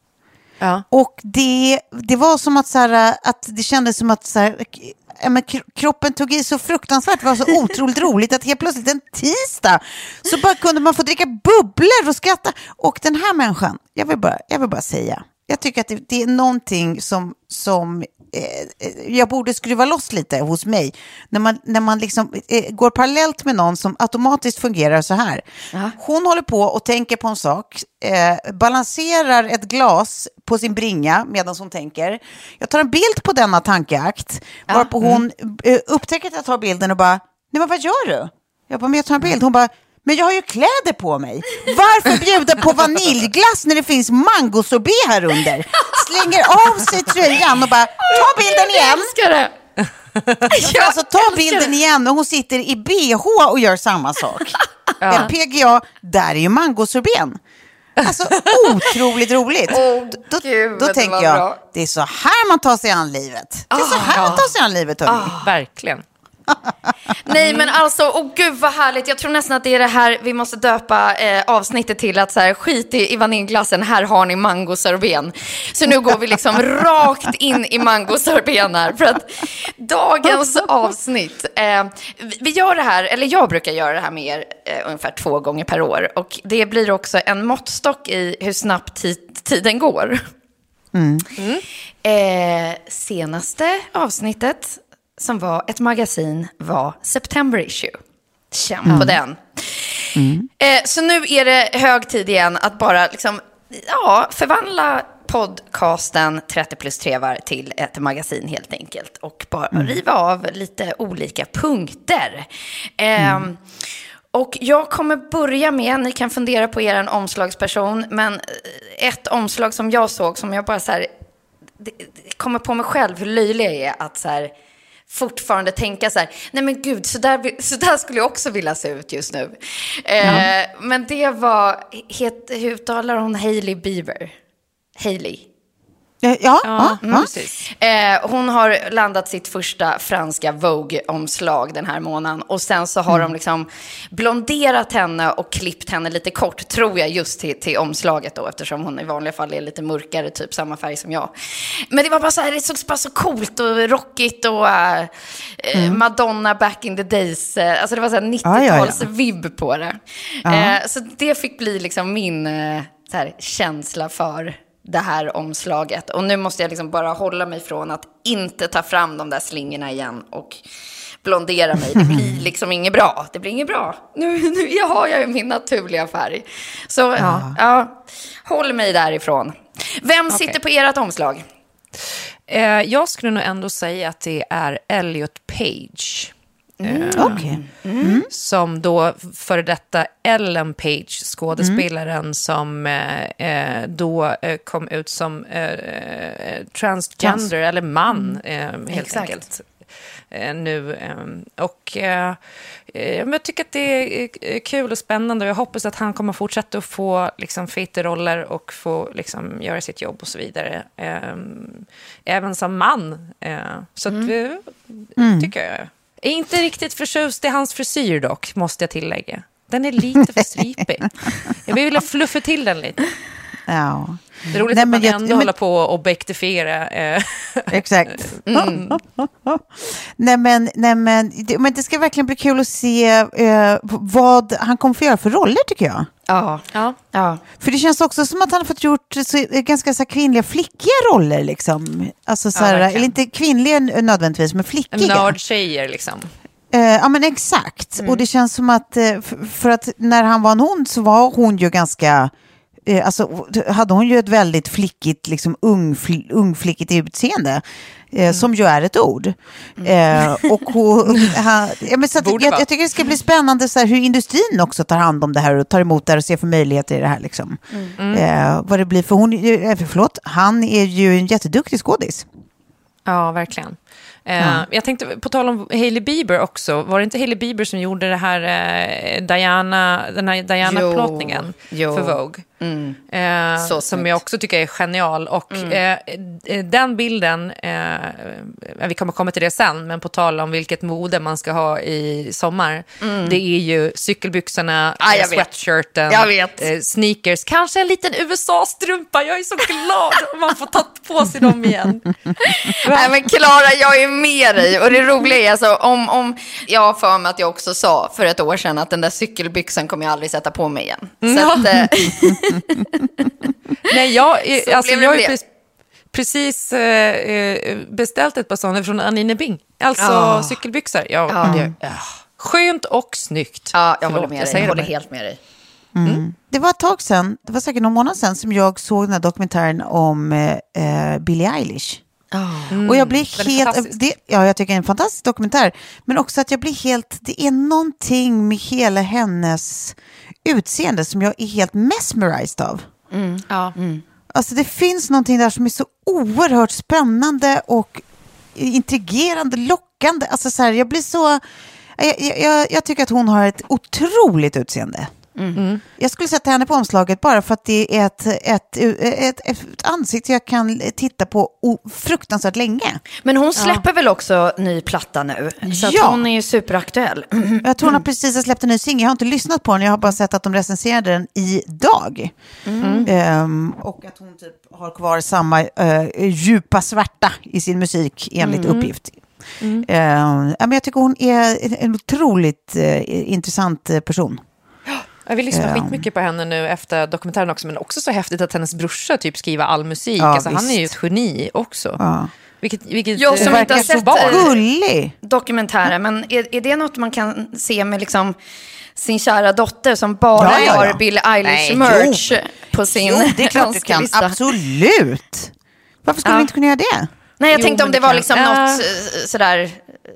Ja. Och det, det var som att, så här, att det kändes som att så här, men kroppen tog i så fruktansvärt. Det var så otroligt roligt att helt plötsligt en tisdag så bara kunde man få dricka bubblor och skratta. Och den här människan, jag vill bara, jag vill bara säga, jag tycker att det, det är någonting som, som eh, jag borde skruva loss lite hos mig. När man, när man liksom, eh, går parallellt med någon som automatiskt fungerar så här. Hon håller på och tänker på en sak, eh, balanserar ett glas på sin bringa medan hon tänker. Jag tar en bild på denna tankeakt, varpå hon eh, upptäcker att jag tar bilden och bara, nej men vad gör du? Jag bara, men jag tar en bild. Hon bara, men jag har ju kläder på mig. Varför bjuda på vaniljglass när det finns mangosorbet här under? Slänger av sig tröjan och bara, ta bilden igen. älskar det! Ja, alltså ta bilden igen och hon sitter i bh och gör samma sak. Eller PGA, där är ju mangosorben. Alltså otroligt roligt. Åh, då gud, då tänker jag, bra. det är så här man tar sig an livet. Det är så här man tar sig an livet, hörni. Verkligen. Nej men alltså, åh gud vad härligt. Jag tror nästan att det är det här vi måste döpa eh, avsnittet till. Att så här, skit i, i vaniljglassen, här har ni mangosorben. Så nu går vi liksom rakt in i mangosorben här. För att dagens avsnitt, eh, vi- vi gör det här, eller jag brukar göra det här med er eh, ungefär två gånger per år. Och det blir också en måttstock i hur snabbt ti- tiden går. Eh, senaste avsnittet som var ett magasin var September issue. Känn på den. Eh, så nu är det hög tid igen att bara liksom, ja, förvandla podcasten 30 plus trevar till ett magasin helt enkelt. Och bara riva av lite olika punkter. Ehm, och jag kommer börja med, ni kan fundera på er en omslagsperson, men eh, ett omslag som jag såg som jag bara så här, det, det kommer på mig själv hur löjlig jag är att så här, fortfarande tänka så här, nej men gud, så där, så där skulle jag också vilja se ut just nu. Eh, men det var, het, hur uttalar hon Hailey Bieber? Hailey. Ja, ja, ja, Mm, ja. precis. Eh, hon har landat sitt första franska Vogue-omslag den här månaden. Och sen så har de liksom blonderat henne och klippt henne lite kort, tror jag, just till, till omslaget då, eftersom hon i vanliga fall är lite mörkare, typ samma färg som jag. Men det var bara så här, det såg bara så coolt och rockigt och eh, eh, Madonna back in the days. Eh, alltså det var så här Ja, ja, ja. 90-tals-vibb på det. Eh, så det fick bli liksom min eh, så här, känsla för det här omslaget. Och nu måste jag liksom bara hålla mig från att inte ta fram de där slingorna igen och blondera mig. Det blir liksom inget bra. Det blir inget bra. Nu, nu har jag ju min naturliga färg. Så ja. håll mig därifrån. Vem sitter på ert omslag? Eh, jag skulle nog ändå säga att det är Elliot Page. Eh, Okej. Som då före detta Ellen Page, skådespelaren som eh, eh, då eh, kom ut som eh, eh, transgender, eller man eh, helt Exakt. enkelt. Nu. Och jag tycker att det är kul och spännande och jag hoppas att han kommer fortsätta att få liksom, roller och få liksom, göra sitt jobb och så vidare. Även som man. Så att, vi, tycker jag. Är inte riktigt förtjust i hans frisyr dock, måste jag tillägga. Den är lite för stripig. Jag ville fluffa till den lite. Ja. Det är roligt Nej, att man jag- ändå men- håller på och objektifiera. Eh, Exakt. nej, men, nej, men, det, men det ska verkligen bli kul att se eh, vad han kommer få göra för roller, tycker jag. Ja. ja. ja. För det känns också som att han har fått gjort så, eh, ganska så här, kvinnliga, flickiga roller. Liksom. Alltså, så Ja, här, verkligen. eller inte kvinnliga nödvändigtvis, men flickiga. Nördtjejer liksom. Eh, ja, men exakt. Mm. Och det känns som att, eh, för, för att när han var en hon så var hon ju ganska, eh, alltså hade hon ju ett väldigt flickigt, liksom ung, fl, ungflickigt utseende. Eh, Mm. Som ju är ett ord. Eh, och hon, han, ja, men så att, Borde jag, vara. jag tycker det ska bli spännande så här, hur industrin också tar hand om det här och tar emot det här och ser för möjligheter i det här. Liksom. Mm. Eh, vad det blir, för hon, eh, förlåt, han är ju en jätteduktig skådis. Ja, verkligen. Eh, Jag tänkte, på tal om Hailey Bieber också, var det inte Hailey Bieber som gjorde det här eh, Diana, den här Diana-plåtningen för. Vogue? Eh, Så som snyggt. jag också tycker är genial. Och eh, eh, den bilden, eh, vi kommer komma till det sen, men på tal om vilket mode man ska ha i sommar, det är ju cykelbyxorna, Ah, jag eh, sweatshirten, Jag eh, sneakers, kanske en liten USA-strumpa. Jag är så glad om man får ta på sig dem igen. Nej men Klara, jag är med dig. Och det roliga är alltså, om, om jag har för mig att jag också sa för ett år sedan att den där cykelbyxan kommer jag aldrig sätta på mig igen. Så att, eh, Nej, jag, är- Så alltså, jag har med ju det. pre- precis eh, eh, beställt ett par sådana från Anine Bing. Alltså Ja. cykelbyxor. Ja, Ja. det, ja. Skönt och snyggt. ja, jag Förlåt, håller med dig. Jag det håller helt med dig. Det var ett tag sedan, det var säkert någon månad sedan, som jag såg den här dokumentären om eh, eh, Billie Eilish. Och jag blir helt, det, ja jag tycker det är en fantastisk dokumentär, men också att jag blir helt, det är någonting med hela hennes utseende som jag är helt mesmerized av. Ja. Alltså det finns någonting där som är så oerhört spännande och intrigerande, lockande. Alltså så här, jag blir så... Jag, jag, jag tycker att hon har ett otroligt utseende. Mm. Jag skulle sätta henne på omslaget bara för att det är ett, ett, ett, ett ansikte jag kan titta på fruktansvärt länge. Men hon släpper väl också ny platta nu? Så Ja. hon är ju superaktuell. Jag tror hon har precis släppt en ny singel. Jag har inte lyssnat på den, jag har bara sett att de recenserade den idag. Ehm, och att hon typ har kvar samma uh, djupa svarta i sin musik enligt uppgift. Ehm, ja, men jag tycker hon är en- otroligt eh, intressant person. Jag vill lyssna Ja. skitmycket på henne nu efter dokumentären också, men också så häftigt att hennes brorsa typ skriver all musik. Ja, alltså, han är ju ett geni också. Ja. Vilket, vilket Jag eh, som inte har sett det. gullig. Dokumentären, men är, är det något man kan se med liksom sin kära dotter som bara Ja, ja, ja. har Billie Eilish Nej, merch på sin Jo, det är klart du kan. Absolut. Varför skulle Ja. vi inte kunna göra det? Nej, jag Jo, tänkte om det var kan- liksom något eh, sådär...